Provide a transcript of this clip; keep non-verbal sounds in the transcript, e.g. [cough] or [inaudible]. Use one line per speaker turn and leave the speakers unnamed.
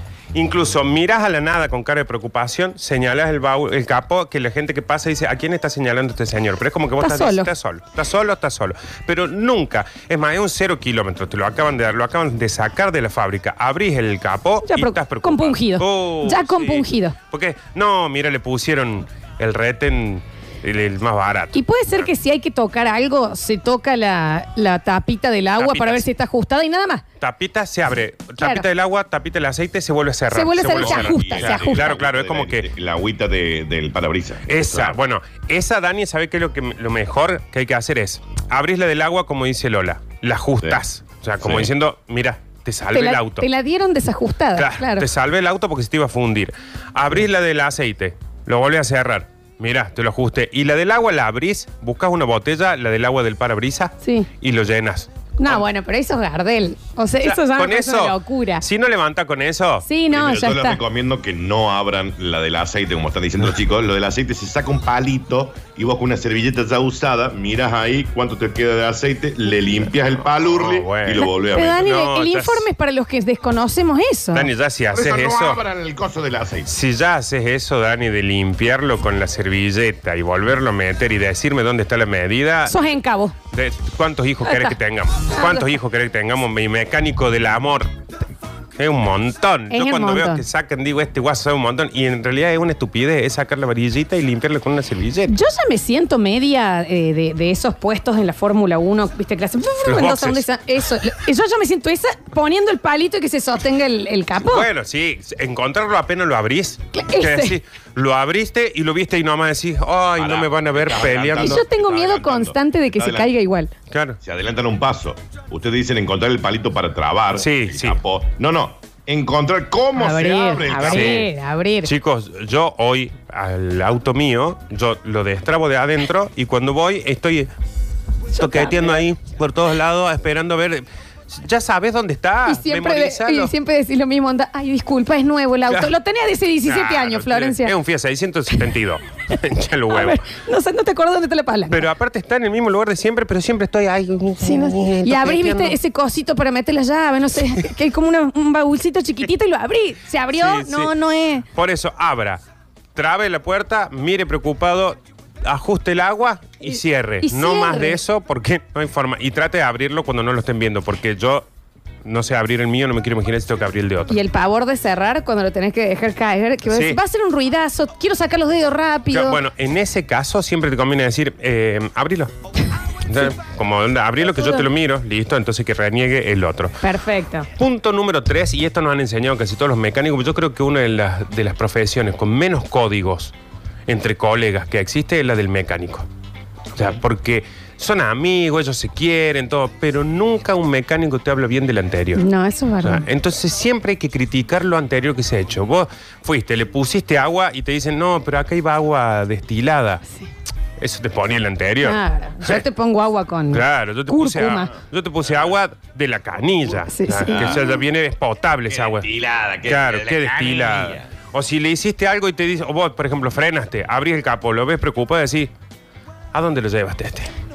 Incluso miras a la nada con cara de preocupación, señalas el baúl, el capó, que la gente que pasa dice, ¿a quién está señalando este señor? Pero es como que vos
Está
estás
solo.
estás solo, estás solo, estás solo. Pero nunca, es más, es un cero kilómetro, te lo acaban de dar, lo acaban de sacar de la fábrica. Abrís el capó
Ya
y
pro-
estás preocupado. Uh,
compungido. Ya compungido.
Porque, no, mira, le pusieron el reten El, el más barato.
Y puede ser que si hay que tocar algo, se toca la, la tapita del agua
Tapita,
para ver
sí.
si está ajustada y nada más.
Tapita se abre, tapita del agua, tapita el aceite, se vuelve a cerrar.
Se vuelve a cerrar,
vuelve
se ajusta,
cerrar.
se ajusta.
Claro, claro, es como que
La agüita de- del parabrisas.
Esa,
Claro.
bueno, esa Dani sabe que lo, que lo mejor que hay que hacer es abrís la del agua, como dice Lola, la ajustás. O sea, como
Sí.
diciendo, mira, te salve
Te la,
el auto.
te la dieron desajustada,
Claro,
claro.
Te salve el auto porque se te iba a fundir. Abrís la del aceite, lo volvés a cerrar. Mira, te lo ajusté. Y la del agua la abrís, buscas una botella, la del agua del parabrisas,
Sí.
y lo llenas.
No, bueno, pero eso es Gardel. O sea,
O sea,
eso ya me parece una locura. Sí,
Si no levanta con eso,
no,
Pero
ya
yo les
está.
recomiendo que no abran la del aceite, como están diciendo los chicos. Lo del aceite se saca un palito y vos con una servilleta ya usada, miras ahí cuánto te queda de aceite, le limpias el palurle
No, Oh, bueno.
y lo volvés a
Pero
meter.
Dani,
No,
el
ya
informe
sé.
es para los que desconocemos eso.
Dani, ya si
Por
haces
eso no
eso.
abran el coso del aceite.
Si ya haces eso, Dani, de limpiarlo con la servilleta y volverlo a meter y decirme dónde está la medida,
Sos en cabo.
de ¿cuántos hijos
Ahí
querés que
está.
tengamos?
[laughs]
¿Cuántos hijos querés que tengamos? Mi mecánico del amor. Es un montón.
Es
Yo
un
cuando veo
montón.
que sacan, digo, este guaso es un montón. Y en realidad es una estupidez, es sacar la varillita y limpiarlo con una servilleta.
Yo ya me siento media eh, de, de esos puestos en la Fórmula 1, ¿viste? Clase.
boxes.
Eso. Yo ya me siento esa poniendo el palito y que se sostenga el, el capó.
Bueno, sí, encontrarlo apenas lo abrís.
Claro,
Que
ese.
decís, lo abriste y lo viste y nomás decís, ay, no
Pará,
me van a ver
está
y
peleando.
no,
yo tengo
está
miedo
adelantando,
constante de que
está
se caiga igual.
Claro.
Se adelantan un paso. Ustedes dicen encontrar el palito para trabar.
Sí,
el
sí.
capó. No, no. Encontrar cómo
Abrir,
se abre el capó.
abrir, abrir.
Chicos, yo hoy al auto mío, yo lo destrabo de adentro y cuando voy estoy toqueteando ahí por todos lados, esperando a ver. Ya sabes dónde está.
Y siempre, de-
memorízalo.
y siempre decís lo mismo, onda, ay, disculpa, es nuevo el auto.
Claro.
Lo tenía desde 17
Claro,
años, Florencia.
Es un
[laughs]
Fiat 672. ya lo
A
huevo.
ver, no sé, no te acuerdo dónde te la palan.
Pero aparte está en el mismo lugar de siempre, pero siempre estoy ahí.
y abrís,
toqueteando.
viste, ese cosito para meter la llave, no sé, que hay como una- un baúlcito chiquitito y lo abrí. ¿Se abrió?
Sí,
no,
sí.
no es.
Por eso, abra, trabe la puerta, mire preocupado, ajuste el agua y, cierre.
y
no más
cierre.
de eso porque [laughs] no hay forma. Y trate de abrirlo cuando no lo estén viendo, porque yo no sé abrir el mío, no me quiero imaginar si tengo que abrir el de otro.
Y el pavor de cerrar cuando lo tenés que dejar caer, que vos
Sí.
decís, va a ser un ruidazo, quiero sacar los dedos rápido.
Claro, bueno, en ese caso siempre te conviene decir, eh,
[laughs]
abrilo. Ya, Como onda, abrilo que yo te lo miro, listo, entonces que reniegue el otro.
Perfecto.
Punto número tres, y esto nos han enseñado casi todos los mecánicos, pero yo creo que una de las, de las profesiones con menos códigos entre colegas que existe es la del mecánico. O sea, porque son amigos, ellos se quieren, todo, pero nunca un mecánico te habla bien del anterior.
No, eso es
O sea,
verdad.
entonces siempre hay que criticar lo anterior que se ha hecho. Vos fuiste, le pusiste agua y te dicen, no, pero acá iba agua destilada. Eso te ponía el anterior.
Claro, yo te pongo agua con
Claro, yo te, puse,
Mm. cúrcuma.
a- yo te puse agua de la canilla.
Sí,
O sea,
sí.
Que ya, ya viene es potable esa agua.
destilada, qué-
Claro,
de la
qué destilada.
canilla.
O si le hiciste algo y te dice, o vos, por ejemplo, frenaste, abrís el capo, lo ves preocupado y decís, ¿a dónde lo llevaste este?